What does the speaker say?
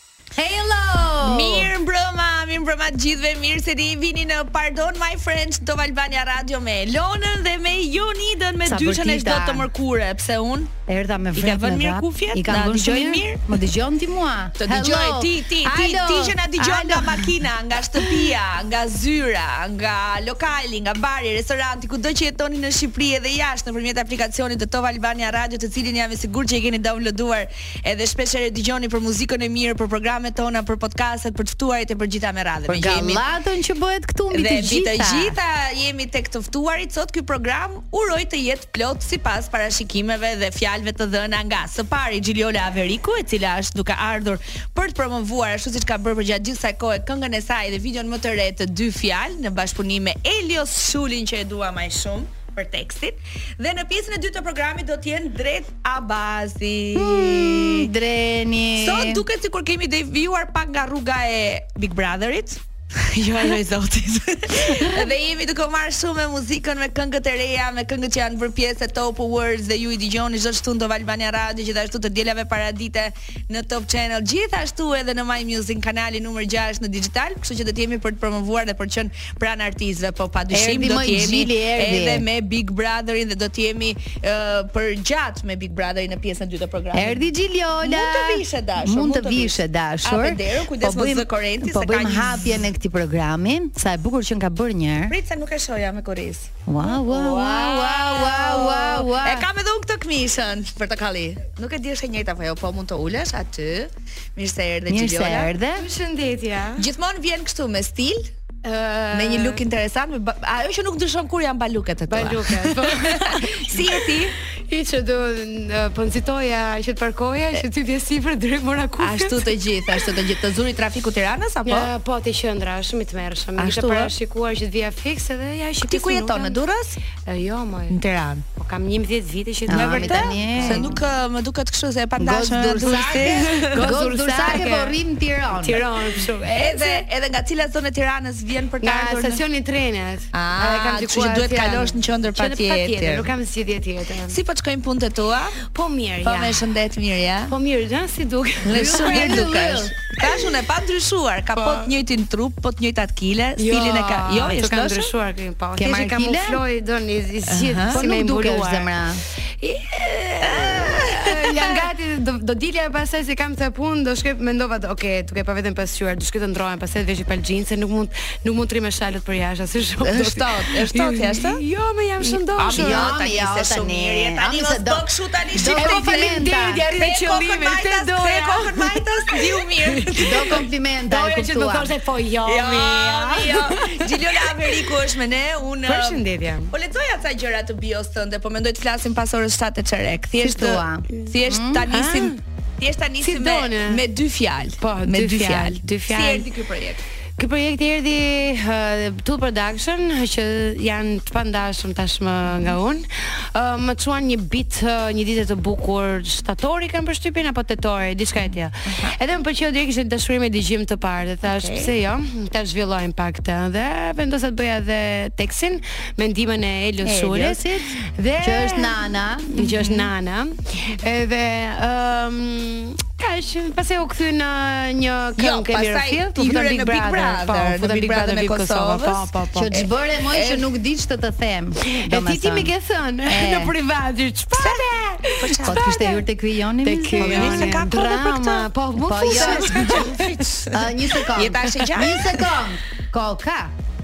Hello. Mirë mbrëma, mirë mbrëma të gjithëve, mirë se ti vini në Pardon My Friends Top Albania Radio me Elonën dhe me Jonidën me Sa dyshën e bërtita. çdo të mërkure, pse un Erdha me I vret. ka vënë me mirë vrap. kufjet? I ka Na vënë dëgjoj shumë mirë? Më dëgjon ti mua? Të dëgjoj Hello. ti, ti, ti, Alo. ti që na dëgjon nga Alo. makina, nga shtëpia, nga zyra, nga lokali, nga bari, restoranti, kudo që jetoni në Shqipëri edhe jashtë nëpërmjet aplikacionit të Top Albania Radio, të cilin jam e sigurt që e keni downloaduar edhe shpesh herë dëgjoni për muzikën e mirë, për programet tona, për podcastet, për të ftuarit e për gjitha me radhë. Për Ne jemi- gallatën që bëhet këtu mbi Dhe të mbi gjitha. të gjitha jemi tek të ftuarit sot ky program uroj të jetë plot sipas parashikimeve dhe fjalëve të dhëna nga së pari Xhiliola Averiku e cila është duke ardhur për të promovuar ashtu siç ka bërë për gjatë gjithë kësaj kohe këngën e saj dhe videon më të re të dy fjalë në bashkëpunim me Elios Shulin që e dua më shumë për tekstin dhe në pjesën e dytë të programit do të jenë drejt Abazi. Mm, Dreni. Sot duket sikur kemi devijuar pak nga rruga e Big Brotherit. jo ajo e Zotit. dhe jemi duke marrë shumë me muzikën, me këngët e reja, me këngët që janë bërë pjesë e Top Awards dhe ju i dëgjoni çdo shtunë në Top Albania Radio, gjithashtu të dielave paradite në Top Channel, gjithashtu edhe në My Music kanali numër 6 në digital, kështu që do të jemi për të promovuar dhe për të qenë pranë artistëve, po padyshim Erdi, do moj, të jemi Gjili, erdi. edhe me Big Brotherin dhe do të jemi uh, për gjatë me Big Brotherin në pjesën e dytë të programit. Erdi Gjiliola. Mund të vishe dashur, Mund mund të të vishe vish. dashur. Ape dero, kujdes mos bëjmë- zë korrenti, Po se ka bëjmë një- hapjen e këtij programi, sa e bukur që nga bërë një herë. Prit se nuk e shoja me koriz. Wow, wow, wow, wow, wow, wow, wow. E kam edhe unë këtë këmishën për të kalli. Nuk e di është e njëjta apo jo, po mund të ulesh aty. Mirë se erdhe Mirë se Xhiliola. erdhe. Përshëndetje. Gjithmonë vjen kështu me stil, Ë, me një look interesant, me ba- ajo që nuk ndryshon kur janë baluket e tua. baluket. Po. si e ti? I që do në- po nxitoja që të parkoja, që ty vje sipër drejt mora kufit. Ashtu të gjithë, ashtu të gjithë. Të zuri trafiku Tiranës apo? Ja, po te qendra, është shumë i tmerrshëm. Më Ashtu, kishte ë? parashikuar që të vija fikse dhe ja shikoj. Ti ku jeton në Durrës? Jo, moj. Në Tiranë. Po kam 11 Ah, vite Me që të vërtet? tani. Se nuk ë, më duket kështu se e Gozë pandashme dursake, gozë Gozë dursake dursake. po rrim në Tiranë. Tiranë kështu. Edhe edhe nga cila zonë e Tiranës vjen për Ah, të Nga ardhur? në- stacioni i trenit. Ah, Edhe kështu dikuar që duhet Tiranë. kalosh në qendër Qendër patjetër. Nuk kam zgjidhje tjetër. Si po të shkojnë punët e tua? Po mirë, Po ja. me shëndet mirë, ja? Po mirë, ja, si duket. Dhe Jo, shumë mirë jo, dukesh. jo. Tash unë e pa ndryshuar, ka po të njëjtin trup, po të njëjtat kile, stilin e ka. Jo, që e kam shkosh. ndryshuar kë. Po, Ke thjesht marrë i kamufloj don i i zgjidh Po si më nuk dukesh imbuluar. zemra. Jam gati do, do dilja e pastaj se kam të punë, do shkoj mendova, do, okay, duke pa veten pasqyr, do shkoj të ndrohem, pastaj të vesh i pal xhinse, nuk mund nuk mund të rri me shalët për jashtë, si E shumë. do- shtot, e shtot jashtë? Jo, më jam shëndoshur. Ami, jo, Ami, tani jo, se shumë tani. mirë, je, tani Ami, mos se do- bë kështu tani do shikoj. komplimenta. Faleminderit, ja Te rrit qëllimin, te Te doja. kokën majtas, diu mirë. Do komplimenta e Doja që të më kuptuam. thoshte po jo, Jo, mi, ja. mi, jo. Gjiliola Ameriku është me ne, unë Përshëndetje. Po lexoja ca gjëra të bios tënde, po mendoj të flasim pas orës 7 e çerek. Thjesht Si thua? thjesht ta nisim thjesht ta nisim Mm. Si me doni. me dy fjalë. Po, me dy fjalë, dy fjalë. Si erdhi ky projekt? Ky projekt erdhi uh, Tool Production që janë të pandashëm tashmë nga unë. Uh, më çuan një bit uh, një ditë të bukur, shtatori kanë përshtypjen apo tetori, diçka e tillë. Edhe më pëlqeu direkt ishte dashuri me dëgjim të parë dhe thash Okej. pse jo, ta zhvillojmë pak këtë dhe vendosa të bëja edhe tekstin me ndihmën e Elios Shulit. Eliosit, Dhe Që është nana. që është nana. Edhe ëm kaq pastaj u kthy në një Jo, këngë e po pastaj Mirëfill, ti hyre në Big Brother, po, në futën Big Brother në me Kosovës, po, po, Që po. ç'bëre moj që nuk di ç'të të them. E ti ti më domethënë. ke thënë E. në privat, çfarë? Po Po të kishte hyrë tek ky Joni. Te mirë? ky Po, Joni. mirë se kohë ka- edhe për drama, këtë. po mund Po të jo, fushesh. s'gjë- Ë, një sekond. Je tash e gjatë? Një sekond. Koka.